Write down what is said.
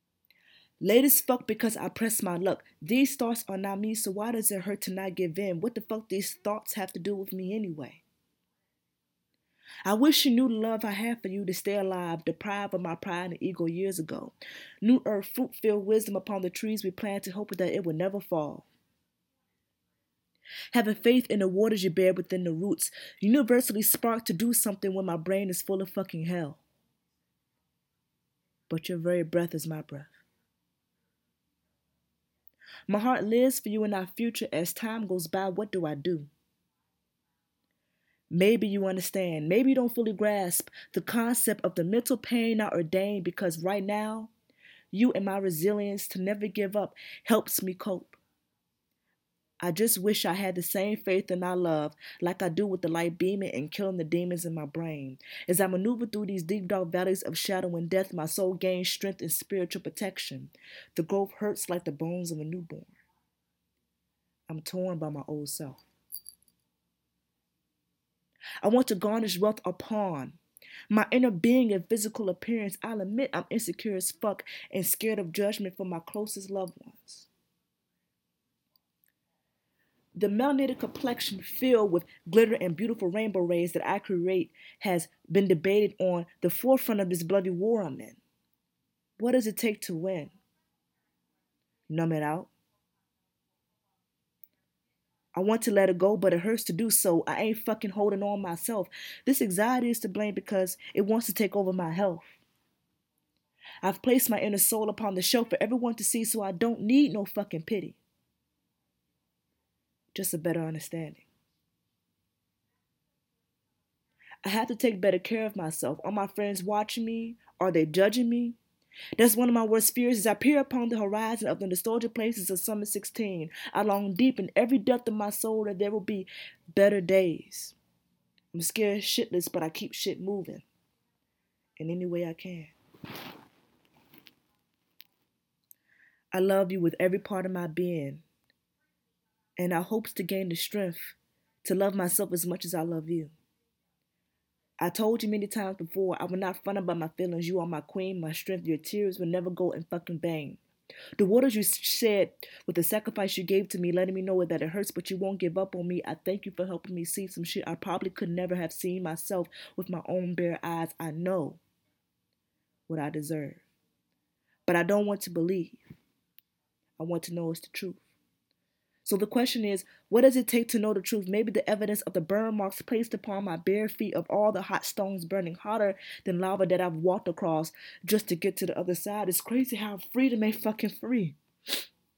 Late as fuck because I press my luck. These thoughts are not me, so why does it hurt to not give in? What the fuck these thoughts have to do with me anyway? I wish you knew the love I have for you to stay alive, deprived of my pride and ego years ago. New earth, fruit filled wisdom upon the trees we planted, hoping that it would never fall. Having faith in the waters you bear within the roots, universally sparked to do something when my brain is full of fucking hell. But your very breath is my breath. My heart lives for you in our future. As time goes by, what do I do? Maybe you understand. Maybe you don't fully grasp the concept of the mental pain I ordained because right now, you and my resilience to never give up helps me cope. I just wish I had the same faith in our love like I do with the light beaming and killing the demons in my brain. As I maneuver through these deep dark valleys of shadow and death, my soul gains strength and spiritual protection. The growth hurts like the bones of a newborn. I'm torn by my old self. I want to garnish wealth upon my inner being and physical appearance. I'll admit I'm insecure as fuck and scared of judgment from my closest loved ones the melanated complexion filled with glitter and beautiful rainbow rays that I create has been debated on the forefront of this bloody war I'm in. What does it take to win? Numb it out. I want to let it go, but it hurts to do so. I ain't fucking holding on myself. This anxiety is to blame because it wants to take over my health. I've placed my inner soul upon the shelf for everyone to see, so I don't need no fucking pity just a better understanding. I have to take better care of myself. Are my friends watching me? Are they judging me? That's one of my worst fears as I peer upon the horizon of the nostalgic places of summer 16. I long deep in every depth of my soul that there will be better days. I'm scared shitless, but I keep shit moving in any way I can. I love you with every part of my being and I hopes to gain the strength to love myself as much as I love you. I told you many times before, I will not front about my feelings. You are my queen, my strength. Your tears will never go in fucking vain. The waters you shed with the sacrifice you gave to me, letting me know that it hurts, but you won't give up on me. I thank you for helping me see some shit I probably could never have seen myself with my own bare eyes. I know what I deserve. But I don't want to believe. I want to know it's the truth. So the question is, what does it take to know the truth? Maybe the evidence of the burn marks placed upon my bare feet of all the hot stones burning hotter than lava that I've walked across just to get to the other side. It's crazy how freedom ain't fucking free.